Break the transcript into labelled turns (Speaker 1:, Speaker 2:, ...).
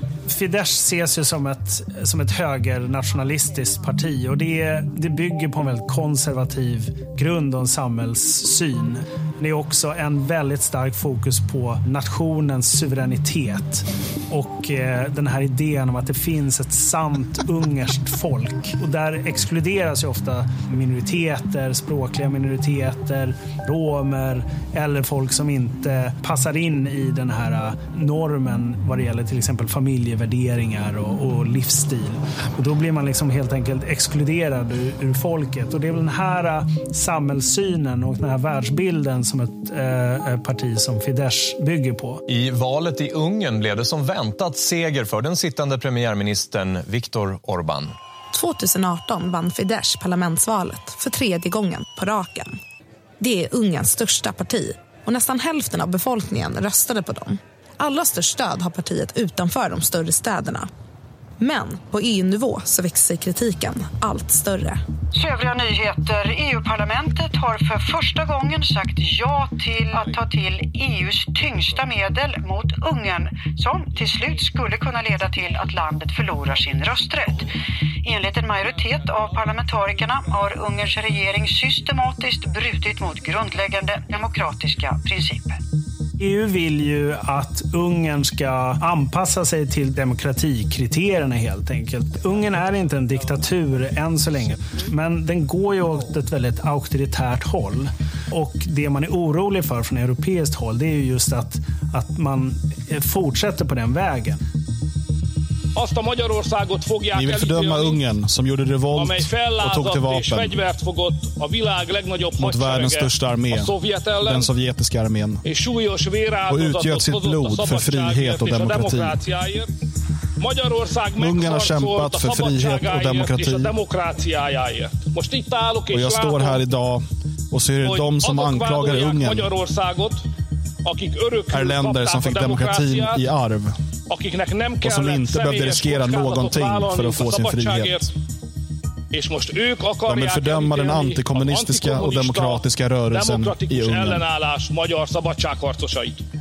Speaker 1: Fidesz ses ju som ett, som ett högernationalistiskt parti och det, det bygger på en väldigt konservativ grund och en samhällssyn. Det är också en väldigt stark fokus på nationens suveränitet och eh, den här idén om att det finns ett sant ungerskt folk. Och där exkluderas ju ofta minoriteter, språkliga minoriteter, romer eller folk som inte passar in i den här eh, normen vad det gäller till exempel familjevärderingar och, och livsstil. Och då blir man liksom helt enkelt exkluderad ur, ur folket. Och det är väl den här eh, samhällssynen och den här världsbilden som ett eh, parti som Fidesz bygger på.
Speaker 2: I valet i Ungern blev det som väntat seger för den sittande premiärministern Viktor Orbán.
Speaker 3: 2018 vann Fidesz parlamentsvalet för tredje gången på raken. Det är Ungerns största parti och nästan hälften av befolkningen röstade på dem. Allra störst stöd har partiet utanför de större städerna. Men på EU-nivå så växer kritiken allt större.
Speaker 4: Övriga nyheter. EU-parlamentet har för första gången sagt ja till att ta till EUs tyngsta medel mot Ungern som till slut skulle kunna leda till att landet förlorar sin rösträtt. Enligt en majoritet av parlamentarikerna har Ungerns regering systematiskt brutit mot grundläggande demokratiska principer.
Speaker 1: EU vill ju att Ungern ska anpassa sig till demokratikriterierna helt enkelt. Ungern är inte en diktatur än så länge, men den går ju åt ett väldigt auktoritärt håll. Och det man är orolig för från europeiskt håll, det är ju just att, att man fortsätter på den vägen.
Speaker 5: Azt a Magyarországot fogják
Speaker 6: Ni vill fördöma Ungern som gjorde revolt
Speaker 5: amely
Speaker 6: och tog till vapen
Speaker 5: fegyvert fogott a világ legnagyobb
Speaker 6: mot världens största armé,
Speaker 5: ellen,
Speaker 6: den sovjetiska armén. Och utgöt sitt blod för frihet och demokrati. Ungern har kämpat för frihet och demokrati. Och jag står här idag och så är det de som anklagar Ungern är länder som fick demokratin i arv och som inte behövde riskera någonting för att få sin frihet. De vill fördöma den antikommunistiska och demokratiska rörelsen i Ungern.
Speaker 5: ellenállás magyar szabadságharcosait.